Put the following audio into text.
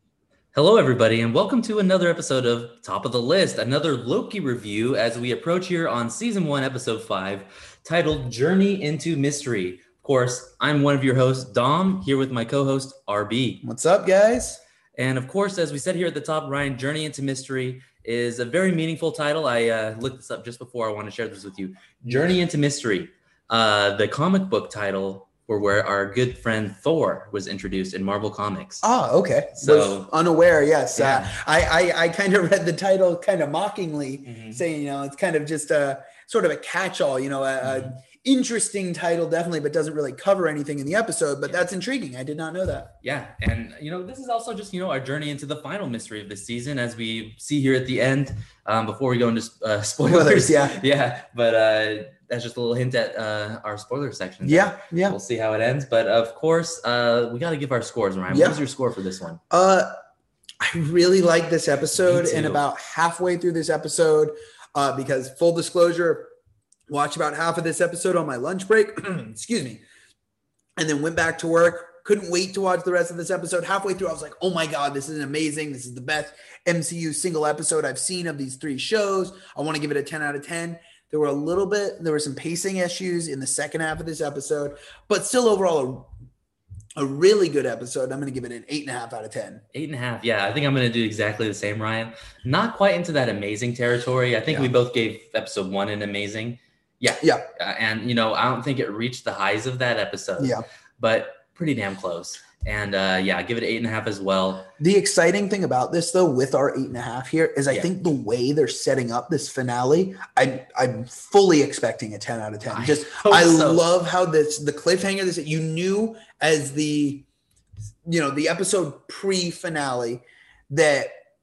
Hello, everybody, and welcome to another episode of Top of the List, another Loki review as we approach here on season one, episode five, titled Journey into Mystery. Of course, I'm one of your hosts, Dom, here with my co host, RB. What's up, guys? And of course, as we said here at the top, Ryan, Journey into Mystery is a very meaningful title. I uh, looked this up just before I want to share this with you. Journey into Mystery, uh, the comic book title for where our good friend Thor was introduced in Marvel Comics. Ah, okay. So- Was unaware, yes. Yeah. Uh, I, I, I kind of read the title kind of mockingly, Mhm. saying, you know, it's kind of just a sort of a catch all, you know, a, a interesting title, definitely, but doesn't really cover anything in the episode. But that's intriguing. I did not know that. yeah and you know this is also just you know our journey into the final mystery of this season as we see here at the end um, before we go into uh, spoilers Spoilers, yeah. yeah but uh, that's just a little hint at uh, our spoiler section Yeah, yeah. we'll see how it ends but of course uh, we got to give our scores ryan Yeah. what was your score for this one Uh, I really like this episode, Me and too. about halfway through this episode, uh, because full disclosure, watched about half of this episode on my lunch break. excuse me, and then went back to work. Couldn't wait to watch the rest of this episode. Halfway through, I was like, "Oh my god, this is amazing! This is the best MCU single episode I've seen of these three shows. I want to give it a ten out of ten. There were a little bit, there were some pacing issues in the second half of this episode, but still overall a, a really good episode. I'm going to give it an eight and a half out of ten. eight and a half yeah i think i'm gonna do exactly the same ryan not quite into that amazing territory i think Yeah. we both gave episode one an amazing yeah Yeah. uh, and you know i don't think it reached the highs of that episode Yeah. but pretty damn close. And uh, yeah, give it eight and a half as well. The exciting thing about this, though, with our eight and a half here, is I Yeah. think the way they're setting up this finale, I, I'm fully expecting a 10 out of 10. I Just, hope I so. love how this, the cliffhanger, this, you knew as the, you know, the episode pre finale that